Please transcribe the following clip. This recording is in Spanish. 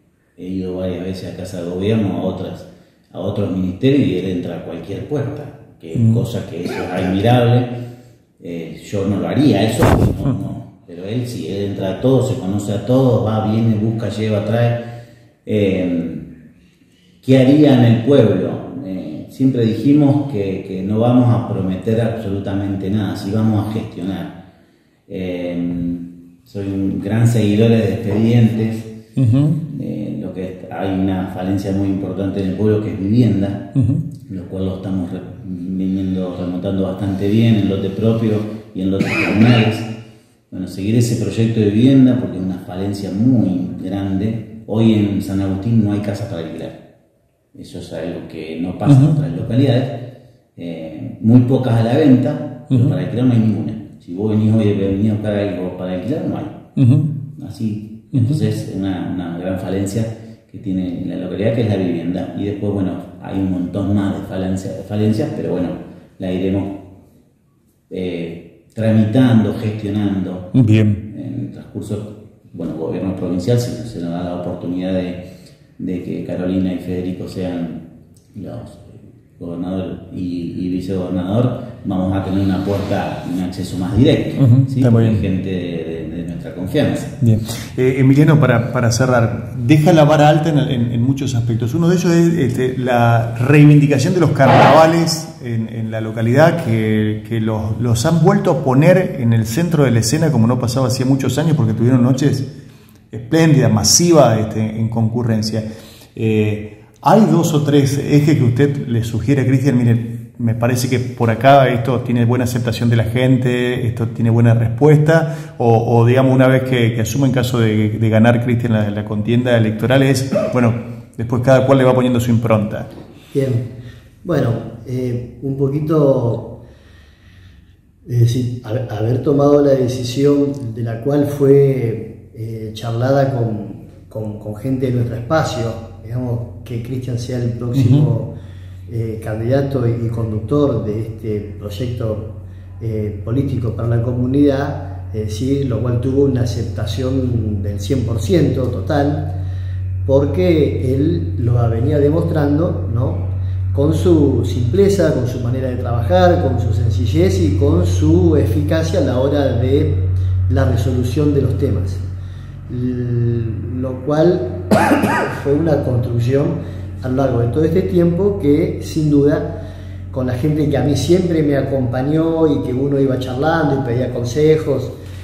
he ido varias veces a casa de gobierno, a otras, a otros ministerios y él entra a cualquier puerta, que mm. cosa que eso es admirable. Eh, yo no lo haría, eso no, él sí, él entra a todos, se conoce a todos, va, viene, busca, lleva, trae. Eh, ¿Qué haría en el pueblo? siempre dijimos que, no vamos a prometer absolutamente nada, si vamos a gestionar soy un gran seguidor de expedientes. hay una falencia muy importante en el pueblo que es vivienda, lo cual lo estamos viniendo remontando bastante bien en lote propio y en lotes comunales. Bueno, seguir ese proyecto de vivienda porque es una falencia muy grande. Hoy en San Agustín no hay casas para alquilar. Eso es algo que no pasa en otras localidades. Eh, muy pocas a la venta, pero para alquilar no hay ninguna. Si vos venís hoy venís a buscar algo para alquilar, no hay. Así, entonces es una, una gran falencia que tiene la localidad, que es la vivienda. Y después, bueno, hay un montón más de falencias, falencias pero bueno, la iremos eh, tramitando, gestionando. Bien. En el transcurso, bueno, gobierno provincial se, se nos da la oportunidad de, de, que Carolina y Federico sean los gobernador y, y vicegobernador, vamos a tener una puerta, un acceso más directo, ¿sí? gente de, nuestra confianza. Bien. Eh, Emiliano, para, para, cerrar, deja la vara alta en, muchos aspectos. Uno de ellos es este, la reivindicación de los carnavales en, la localidad, que, que los, los, han vuelto a poner en el centro de la escena como no pasaba hacía muchos años, porque tuvieron noches espléndidas, masivas este, en concurrencia. Eh, ¿Hay dos o tres ejes que usted le sugiere Cristian? Mire, me parece que por acá esto tiene buena aceptación de la gente, esto tiene buena respuesta, o, digamos una vez que, que asume en caso de, ganar Cristian la, la, contienda electoral es, bueno, después cada cual le va poniendo su impronta. Bien, bueno, eh, un poquito, es decir, haber tomado la decisión de la cual fue eh, charlada con, con, con gente de nuestro espacio, digamos, que Cristian sea el próximo eh, candidato y, conductor de este proyecto eh, político para la comunidad, decir, lo cual tuvo una aceptación del 100% total, porque él lo venía demostrando, ¿no? con su simpleza, con su manera de trabajar, con su sencillez y con su eficacia a la hora de la resolución de los temas lo cual fue una construcción a lo largo de todo este tiempo que sin duda con la gente que a mí siempre me acompañó y que uno iba charlando y pedía consejos